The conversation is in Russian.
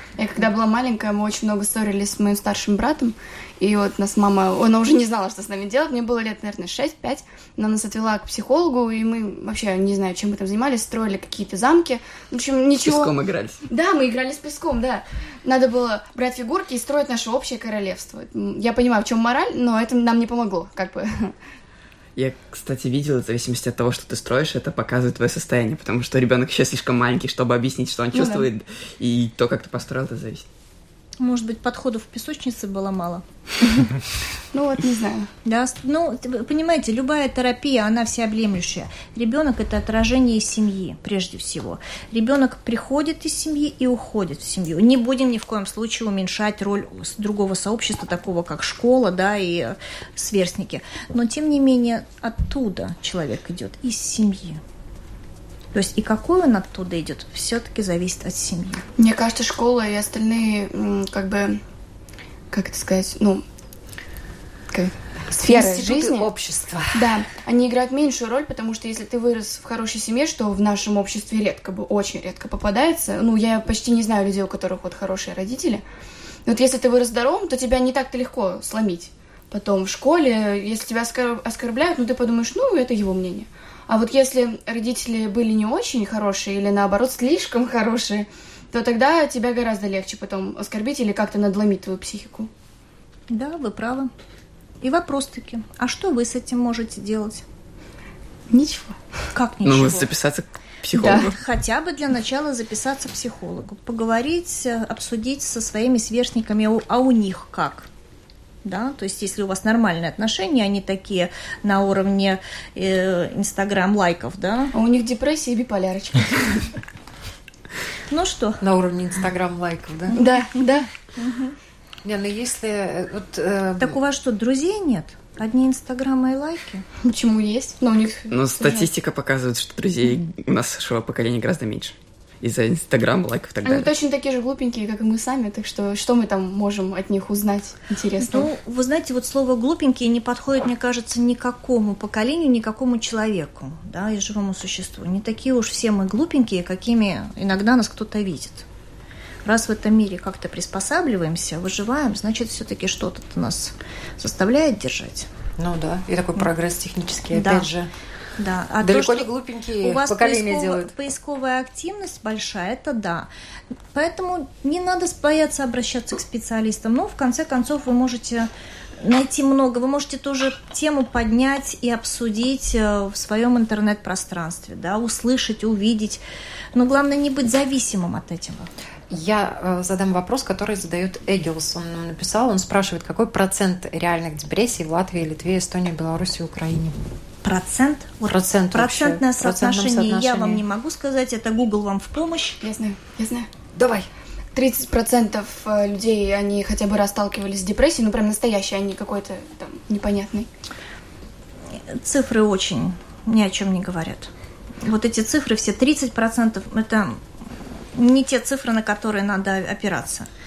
Я когда была маленькая, мы очень много ссорились с моим старшим братом, и вот нас мама, она уже не знала, что с нами делать, мне было лет, наверное, 6-5, она нас отвела к психологу, и мы вообще, не знаю, чем мы там занимались, строили какие-то замки, в общем, ничего... С песком игрались. Да, мы играли с песком, да. Надо было брать фигурки и строить наше общее королевство. Я понимаю, в чем мораль, но это нам не помогло, как бы. Я, кстати, видела, в зависимости от того, что ты строишь, это показывает твое состояние, потому что ребенок еще слишком маленький, чтобы объяснить, что он ну, чувствует, да. и то, как ты построил, это зависит. Может быть, подходов в песочнице было мало. Ну вот, не знаю. Да, ну, понимаете, любая терапия, она всеобъемлющая. Ребенок – это отражение семьи, прежде всего. Ребенок приходит из семьи и уходит в семью. Не будем ни в коем случае уменьшать роль другого сообщества, такого как школа, да, и сверстники. Но, тем не менее, оттуда человек идет, из семьи. То есть и какой он оттуда идет, все-таки зависит от семьи. Мне кажется, школа и остальные, как бы, как это сказать, ну, как, сферы Институты жизни. общества. Да, они играют меньшую роль, потому что если ты вырос в хорошей семье, что в нашем обществе редко, бы очень редко попадается, ну, я почти не знаю людей, у которых вот хорошие родители, вот если ты вырос здоровым, то тебя не так-то легко сломить. Потом в школе, если тебя оскорбляют, ну, ты подумаешь, ну, это его мнение. А вот если родители были не очень хорошие или наоборот слишком хорошие, то тогда тебя гораздо легче потом оскорбить или как-то надломить твою психику. Да, вы правы. И вопрос таки, а что вы с этим можете делать? Ничего. Как ничего? Ну, записаться к психологу. Да, хотя бы для начала записаться к психологу, поговорить, обсудить со своими сверстниками, а у них как? Да, то есть если у вас нормальные отношения, они такие на уровне э, инстаграм лайков, да. А у них депрессия и биполярочка. Ну что? На уровне инстаграм лайков, да? Да, да. Не, ну если... э, Вот, э, Так у вас что, друзей нет? Одни инстаграмы и лайки? Почему есть? Но у них... Но статистика показывает, что друзей у нашего поколения гораздо меньше. Из-за инстаграма, лайков и так Они далее. точно такие же глупенькие, как и мы сами, так что что мы там можем от них узнать интересного? Ну, вы знаете, вот слово «глупенькие» не подходит, мне кажется, никакому поколению, никакому человеку, да, и живому существу. Не такие уж все мы глупенькие, какими иногда нас кто-то видит. Раз в этом мире как-то приспосабливаемся, выживаем, значит, все-таки что-то нас заставляет держать. Ну да, и такой прогресс технический, Да. опять же. Да, а Далеко то, не глупенькие у вас поколения делают. поисковая активность большая, это да. Поэтому не надо бояться обращаться к специалистам. Но в конце концов вы можете найти много. Вы можете тоже тему поднять и обсудить э, в своем интернет-пространстве, да, услышать, увидеть. Но главное не быть зависимым от этого. Я э, задам вопрос, который задает Эгилс. Он нам написал, он спрашивает, какой процент реальных депрессий в Латвии, Литве, Эстонии, Беларуси, Украине? Процент? Вот Процент вообще, процентное в процентном соотношение я вам не могу сказать. Это Google вам в помощь. Я знаю, я знаю. Давай. 30% людей, они хотя бы раз сталкивались с депрессией, ну прям настоящий, а не какой-то там непонятный. цифры очень ни о чем не говорят. Вот эти цифры, все 30%, это не те цифры, на которые надо опираться.